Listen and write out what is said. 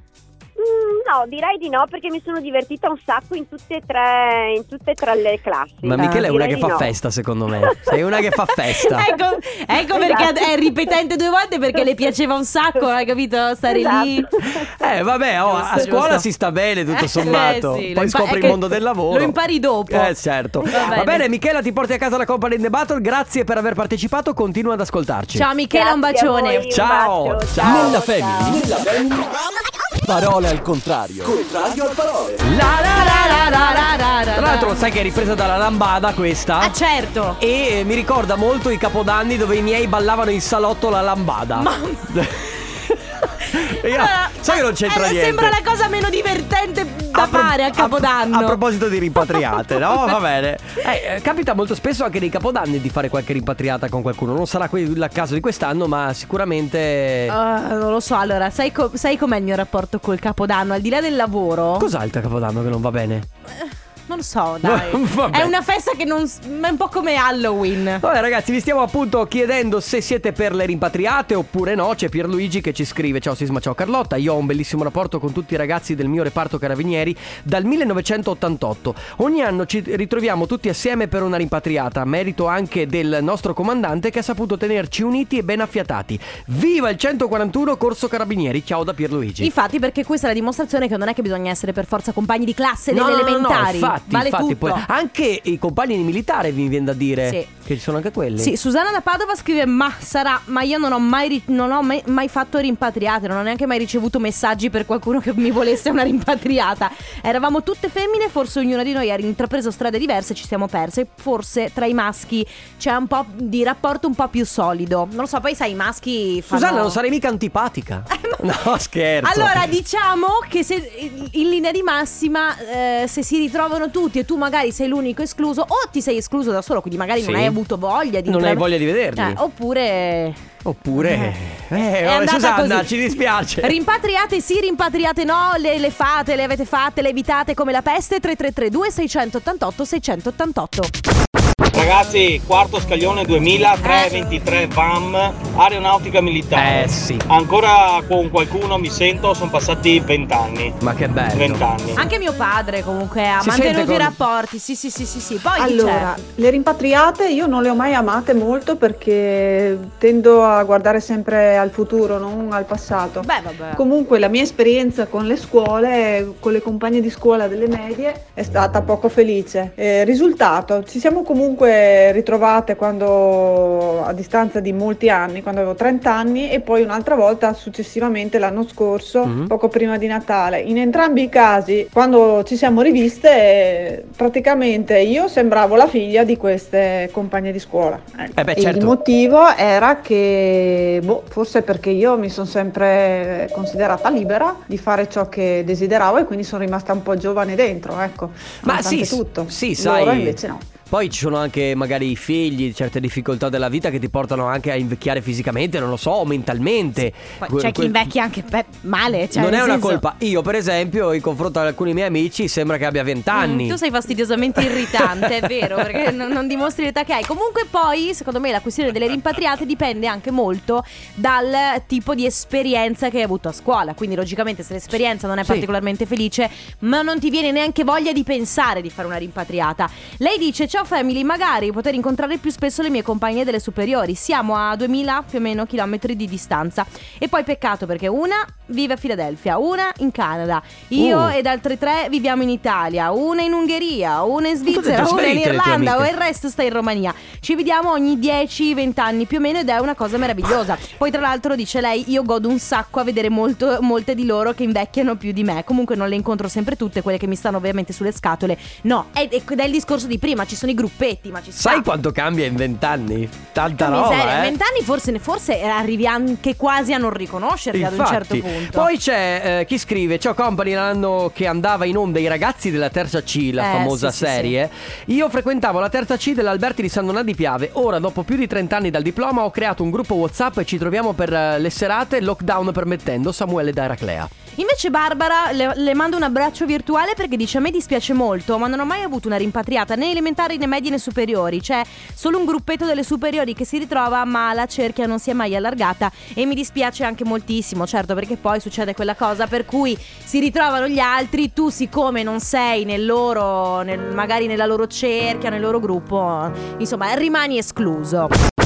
Mm, no, direi di no perché mi sono divertita un sacco in tutte e tre, in tutte e tre le classi. Ma Michela è una che fa no. festa, secondo me. Sei una che fa festa. Ecco, ecco perché Esatto. è ripetente due volte perché le piaceva un sacco, hai capito? Stare lì. Esatto. Eh, vabbè, oh, a scuola si sta bene, tutto Eh, sommato. sì, lo Poi impa- scopri il mondo del lavoro. lo impari dopo. Eh, certo. Va Va bene. bene. Michela, ti porti a casa la Company in the Battle. Grazie per aver partecipato. Continua ad ascoltarci. Ciao Michela, un Grazie bacione. voi, un Ciao. bacio, Ciao. Nella ciao. family. Nella family. Parole al contrario. Contrario al parole. La, la, la, la, la, la, la. Tra Tra l'altro, sai che è ripresa dalla lambada questa? Ah, certo. E eh, mi ricorda molto i capodanni dove i miei ballavano in salotto la lambada. Io- Allora, sai che non c'entra eh, niente. Sembra la cosa meno divertente da pro- fare a Capodanno. A, proposito di rimpatriate, no? Va bene. Eh, eh, capita molto spesso anche nei capodanni di fare qualche rimpatriata con qualcuno. Non sarà il caso di quest'anno, ma sicuramente. Ah, non lo so, allora, sai, co- sai com'è il mio rapporto col Capodanno? Al di là del lavoro, Cos'ha il tuo capodanno che non va bene? Non lo so, dai. È una festa che non. è un po' come Halloween. Vabbè ragazzi, vi stiamo appunto chiedendo se siete per le rimpatriate oppure no. C'è Pierluigi che ci scrive: Ciao Sisma, ciao Carlotta. Io ho un bellissimo rapporto con tutti i ragazzi del mio reparto carabinieri dal 1988. Ogni anno ci ritroviamo tutti assieme per una rimpatriata. Merito anche del nostro comandante che ha saputo tenerci uniti e ben affiatati. Viva il 141 Corso Carabinieri. Ciao da Pierluigi. Infatti, perché questa è la dimostrazione che non è che bisogna essere per forza compagni di classe No, delle no, no, no, elementari. Infatti, vale infatti, poi anche i compagni di militare mi viene da dire Sì. Che ci sono anche quelli. Sì, Susanna da Padova scrive: Ma sarà, ma io non ho mai, ri- non ho mai, mai fatto rimpatriate, non ho neanche mai ricevuto messaggi per qualcuno che mi volesse una rimpatriata. Eravamo tutte femmine, forse ognuna di noi ha intrapreso strade diverse, ci siamo perse. Forse tra i maschi c'è un po' di rapporto un po' più solido. Non lo so, poi sai, i maschi fanno. Susanna, non sarei mica antipatica. no, scherzo. Allora, diciamo che se in linea di massima, eh, se si ritrovano tutti e tu magari sei l'unico escluso o ti sei escluso da solo, quindi magari non Sì. hai avuto voglia di Non hai voglia di vederli. Cioè, oppure Oppure... Eh, andata Susanna, così. ci dispiace. Rimpatriate sì, rimpatriate no, le, le fate, le avete fatte, le evitate come la peste 3332 688 688. Ragazzi, quarto scaglione 2000, 323 VAM, aeronautica militare. Eh sì. Ancora con qualcuno mi sento, sono passati 20 anni. Ma che bello. 20 anni. Anche mio padre comunque ha Si mantenuto sente i con- rapporti, sì sì sì sì sì. Poi Allora, le rimpatriate io non le ho mai amate molto perché tendo a guardare sempre al futuro, non al passato. Beh vabbè. Comunque la mia esperienza con le scuole, con le compagne di scuola delle medie è stata poco felice. Eh, risultato, ci siamo comunque ritrovate quando a distanza di molti anni, quando avevo 30 anni e poi un'altra volta successivamente l'anno scorso, Mhm. poco prima di Natale. In entrambi i casi, quando ci siamo riviste, eh, praticamente io sembravo la figlia di queste compagne di scuola. Ecco. Eh beh, certo. Il motivo era che, boh, forse perché io mi sono sempre considerata libera di fare ciò che desideravo e quindi sono rimasta un po' giovane dentro, ecco. Ma sì, tutto. sì, Loro sai. invece no. Poi ci sono anche magari i figli, certe difficoltà della vita che ti portano anche a invecchiare fisicamente, non lo so, o mentalmente. Poi Que- c'è chi invecchia anche pe- male. Cioè, non è una senso- colpa. Io, per esempio, in confronto ad alcuni miei amici, sembra che abbia 20 anni. Mm, tu sei fastidiosamente irritante, è vero, perché non, non dimostri l'età che hai. Comunque poi, secondo me, la questione delle rimpatriate dipende anche molto dal tipo di esperienza che hai avuto a scuola. Quindi, logicamente, se l'esperienza non è Sì. particolarmente felice, ma non ti viene neanche voglia di pensare di fare una rimpatriata. Lei dice: Ciao family, magari poter incontrare più spesso le mie compagne delle superiori. Siamo a 2000 più o meno chilometri di distanza. E poi peccato perché una vive a Filadelfia, una in Canada. Io Uh. ed altre tre viviamo in Italia, una in Ungheria, una in Svizzera, una in Irlanda o il resto sta in Romania. Ci vediamo ogni 10-20 anni più o meno ed è una cosa meravigliosa. Poi tra l'altro dice lei, io godo un sacco a vedere molto- molte di loro che invecchiano più di me. Comunque non le incontro sempre tutte, quelle che mi stanno ovviamente sulle scatole. No, è, è, è il discorso di prima, ci sono i gruppetti, ma ci sta. Sai quanto cambia in 20 anni? Tanta Che roba, miseria, eh. vent'anni forse, forse arrivi anche quasi a non riconoscerli ad un certo Infatti. punto. Poi c'è eh, chi scrive: Ciao company, l'anno che andava in onda i ragazzi della terza C, la Eh, famosa sì, sì, serie. Io frequentavo la terza C dell'Alberti di San Donà di Piave. Ora, dopo più di 30 anni dal diploma, ho creato un gruppo WhatsApp e ci troviamo per eh, le serate, lockdown permettendo. Samuele da Eraclea. Invece Barbara le, le mando un abbraccio virtuale perché dice a me dispiace molto ma non ho mai avuto una rimpatriata né elementari né medie né superiori. C'è solo un gruppetto delle superiori che si ritrova ma la cerchia non si è mai allargata E mi dispiace anche moltissimo certo perché poi succede quella cosa per cui si ritrovano gli altri Tu siccome non sei nel loro, nel- magari nella loro cerchia, nel loro gruppo Insomma rimani escluso